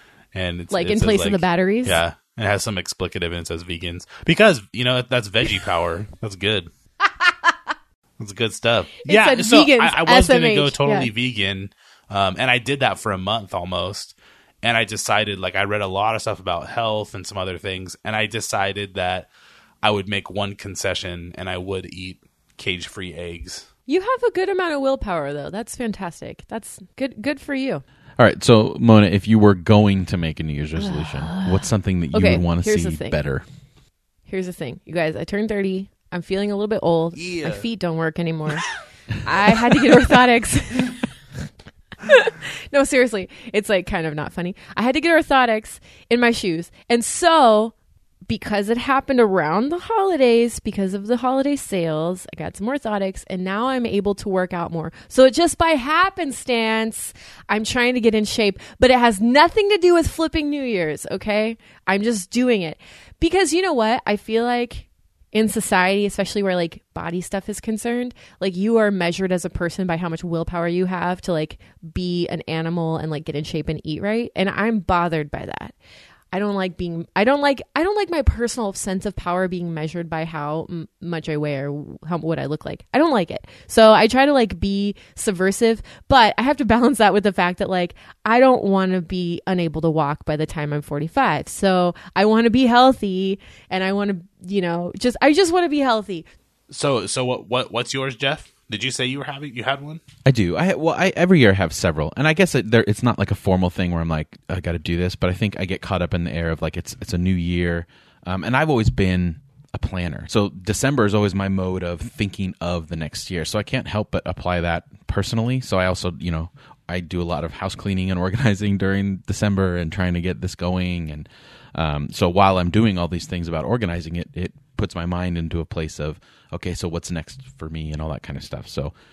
and it's, Like it in says, place of the batteries. Yeah, it has some explicative and it says vegans because you know that's veggie power. That's good. That's good stuff. It yeah, said so vegans, I, I was going to go totally yeah. vegan, um, and I did that for a month almost. And I decided, like, I read a lot of stuff about health and some other things, and I decided that I would make one concession and I would eat cage-free eggs. You have a good amount of willpower though. That's fantastic. That's good good for you. All All right, so Mona, if you were going to make a New Year's resolution, what's something that you Okay, would want to here's the see thing. better? Here's the thing, you guys. I turned 30. I'm feeling a little bit old. Yeah. My feet don't work anymore. I had to get orthotics. no, seriously. It's like kind of not funny. I had to get orthotics in my shoes. And so, because it happened around the holidays, because of the holiday sales, I got some orthotics and now I'm able to work out more. So, it just by happenstance, I'm trying to get in shape, but it has nothing to do with flipping New Year's, okay? I'm just doing it. Because you know what? I feel like in society, especially where like body stuff is concerned, like you are measured as a person by how much willpower you have to like be an animal and like get in shape and eat right. And I'm bothered by that. I don't like being I don't like I don't like my personal sense of power being measured by how m- much I or how what I look like. I don't like it. So I try to like be subversive, but I have to balance that with the fact that like I don't want to be unable to walk by the time I'm 45. So I want to be healthy and I want to, you know, just I just want to be healthy. So so what what what's yours, Jeff? Did you say you were having you had one? I do. I well, I every year I have several, and I guess it, there it's not like a formal thing where I'm like I got to do this, but I think I get caught up in the air of like it's it's a new year, um, and I've always been a planner. So December is always my mode of thinking of the next year. So I can't help but apply that personally. So I also you know I do a lot of house cleaning and organizing during December and trying to get this going, and um, so while I'm doing all these things about organizing it, it puts my mind into a place of okay, so what's next for me and all that kind of stuff. So